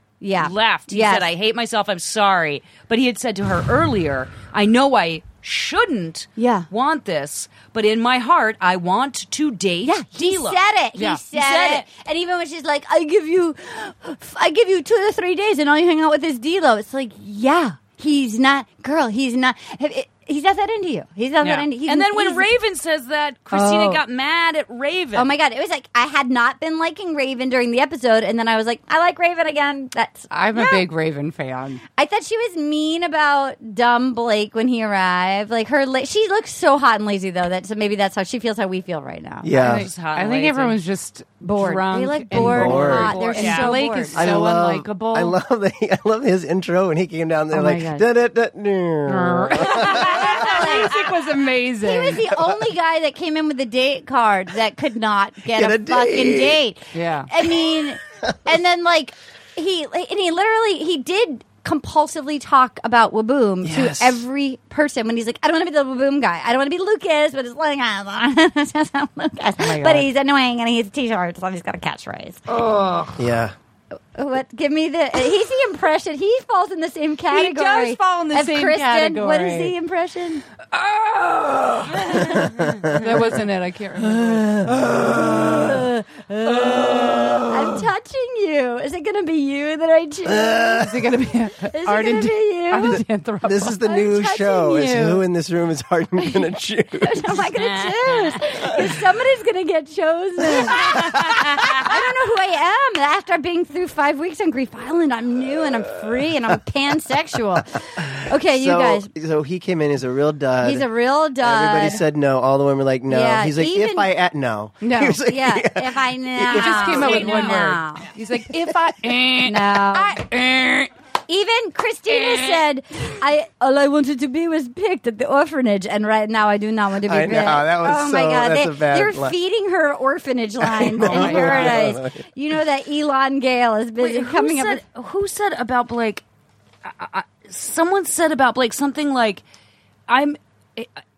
yeah. left. He Yes. said, "I hate myself. I'm sorry." But he had said to her earlier, "I know I shouldn't Yeah. want this, but in my heart, I want to date Yeah, he D'Lo." said it. Yeah. He, said it. And even when she's like, "I give you, I give you two to three days, and all you hang out with is D'Lo," it's like, yeah, he's not, girl, he's not. He's not that into you. He's not Yeah. that into. He's, And then when he's- Raven says that, Christina Oh. got mad at Raven. Oh my god! It was like I had not been liking Raven during the episode, and then I was like, I like Raven again. That's I'm a Yeah. big Raven fan. I thought she was mean about dumb Blake when he arrived. Like her, la- she looks so hot and lazy though. That so maybe that's how she feels. How we feel right now. Yeah. She's hot I and think lazy. everyone's just Bored. Drunk They look and bored, bored. hot. They're Yeah. so Blake bored. is I so love, unlikable. I love the, I love his intro when he came down there Oh my like God. da da da. no." that music was amazing. He was the only guy that came in with a date card that could not get, Get a, a fucking date. date. Yeah. I mean, and then like he and he literally he did compulsively talk about Waboom Yes. to every person when he's like, I don't want to be the Waboom guy. I don't want to be Lucas, but it's like "Ah, it's just not Lucas. Oh but he's annoying and he has t-shirts and he's got a catchphrase. Yeah. What? Give me the. He's the impression. He falls in the same category. fall in the of same Kristen. What is category. the impression? that wasn't it. I can't remember. I'm touching you. Is it going to be you that I Uh, choose? Is it going to be Is Art it going and to be you? This is the new touching show. Is you. who in this room is Harden gonna choose? Who am I going to choose? If somebody's going to get chosen. I don't know who I am. After being through five weeks on Grief Island, I'm new and I'm free and I'm pansexual. Okay, you so, guys. So he came in as a real dud. He's a real dud. Everybody said no. All the women were like no. Yeah, He's like if even- I at no. No. He was like, yeah, if I know. He just came up with one No. word. He's like, if I. No. Even Christina Eh. said, "I all I wanted to be was picked at the orphanage, and right now I do not want to be I know, picked." that was oh my so- god, that's they, a bad they're line. feeding her orphanage lines in paradise. You know that Elon Gale is busy Wait, who coming up. said, with... Who said about Blake? I, I, someone said about Blake something like, "I'm." eh,